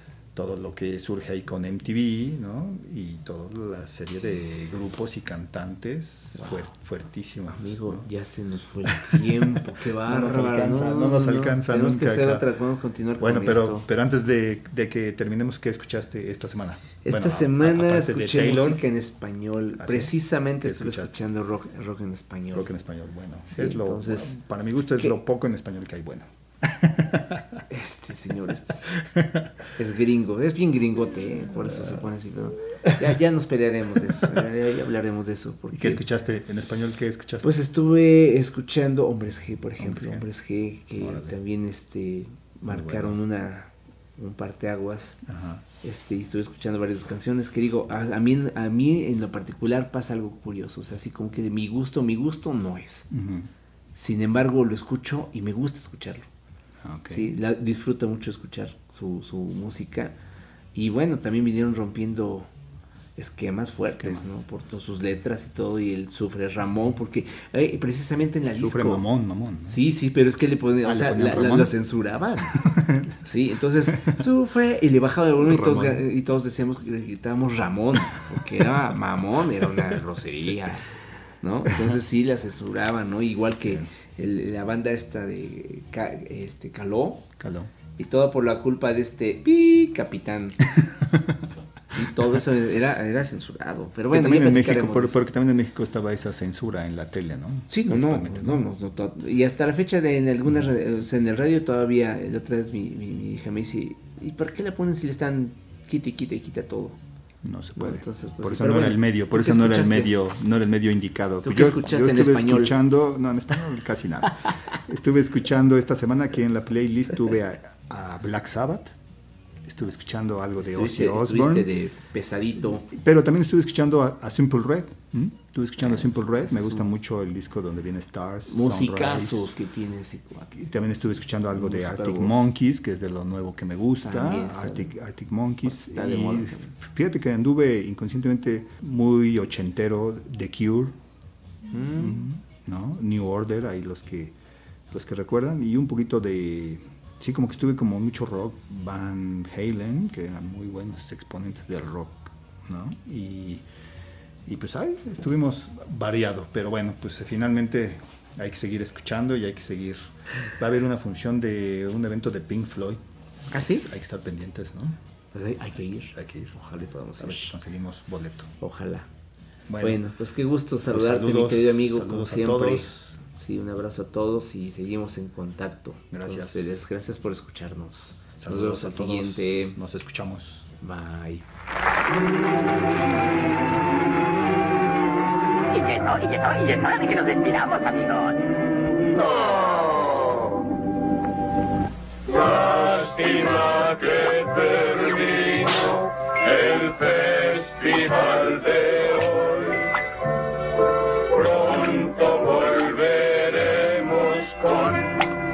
todo lo que surge ahí con MTV no y toda la serie de grupos y cantantes fuer- fuertísimos Amigo, ¿no? ya se nos fue el tiempo, qué bárbaro. alcanza, no nos alcanza Tenemos que nunca hacer acá. otra, vamos a continuar bueno con pero esto. pero antes de, de que terminemos qué escuchaste esta semana Esta Bueno, a- a- semana aparte de escuché Taylor música en español. Así es. Precisamente ¿Qué estuve escuchaste? escuchando rock, rock en español. creo que en español bueno Sí, es lo entonces, para mi gusto es ¿qué? lo poco en español que hay bueno Este señor este, es gringo, es bien gringote, eh, por eso se pone así, pero ya, ya nos pelearemos de eso, ya, ya hablaremos de eso. y Porque, qué escuchaste en español qué escuchaste Pues estuve escuchando Hombres G, por ejemplo, Hombres Hombres G, que Órale. también este, marcaron una, un parteaguas. Ajá. Este, y estuve escuchando varias canciones que digo, a, a mí, a mí en lo particular pasa algo curioso, o sea, así como que de mi gusto, mi gusto no es. Ujú. Sin embargo, lo escucho y me gusta escucharlo. Ah, ok. Sí, la- disfruto mucho escuchar su, su música. Y bueno, también vinieron rompiendo esquemas fuertes, Esquemas. ¿no? Por todas sus letras y todo, y el sufre Ramón, porque eh, precisamente en la Sufre disco- mamón, mamón. ¿no? Sí, sí, pero es que le ponían, Ah, o ¿le sea, ponían la- la- Ramón? lo censuraban. sí, entonces sufre y le bajaba el volumen y todos, Ramón. ga- y todos decíamos, gritábamos Ramón, porque era mamón, era una grosería, ¿no? Entonces sí la censuraban, ¿no? Igual que el- la banda esta de Ca- este Caló Caló. y todo por la culpa de este pi capitán. Sí, todo eso era, era censurado, pero bueno, Que también ya en México, platicaremos por- de eso. porque también en México estaba esa censura en la tele, ¿no? Sí, no, no, Principalmente, no, no, no, to- y hasta la fecha de en algunas ra- o sea, en el radio todavía, la otra vez mi, mi, mi hija me dice, ¿y por qué la ponen si le están quita y quita y quita todo? No se puede. No, entonces, pues, por sí, eso pero no era bueno, el medio, por ¿tú qué eso no era el escuchaste? medio, no era el medio indicado. ¿Tú Pues qué escuchaste en estuve español? escuchando, no, en español casi nada. estuve escuchando esta semana que en la playlist tuve a, a Black Sabbath. Estuve escuchando algo de Ozzy Este, Estuviste, Osbourne. estuviste de pesadito. Pero también estuve escuchando a, a Simple Red. ¿m? Estuve escuchando a Ah, Simple Red. Me es gusta mucho el disco donde viene Stars. Musicazos Sunrise. que tiene ese cuate. Y también estuve escuchando algo de Música Arctic voz. Monkeys, que es de lo nuevo que me También gusta. está Arctic, Arctic Monkeys. está de pues, Y moda también. fíjate que anduve inconscientemente muy ochentero, The Cure, Mm. ¿no? New Order, ahí los que, los que recuerdan. Y un poquito de. Sí, como que estuve como mucho rock, Van Halen, que eran muy buenos exponentes del rock, ¿no? Y. Y pues ahí estuvimos variado, pero bueno, pues eh, finalmente hay que seguir escuchando y hay que seguir. Va a haber una función de un evento de Pink Floyd, ¿Ah, sí? hay que estar pendientes, ¿no? Pues hay, hay que ir. Hay que ir. Ojalá y podamos A ver si ir. conseguimos boleto. Ojalá. Bueno, Bueno, pues qué gusto saludarte, mi saludos, querido amigo, como saludos a siempre. todos. Sí, un abrazo a todos y seguimos en contacto. Gracias. Con ustedes. Gracias por escucharnos. saludos a Nos todos. vemos al siguiente. Nos escuchamos. Bye. Y eso, y eso, y eso es que nos despidamos, amigos. ¡No!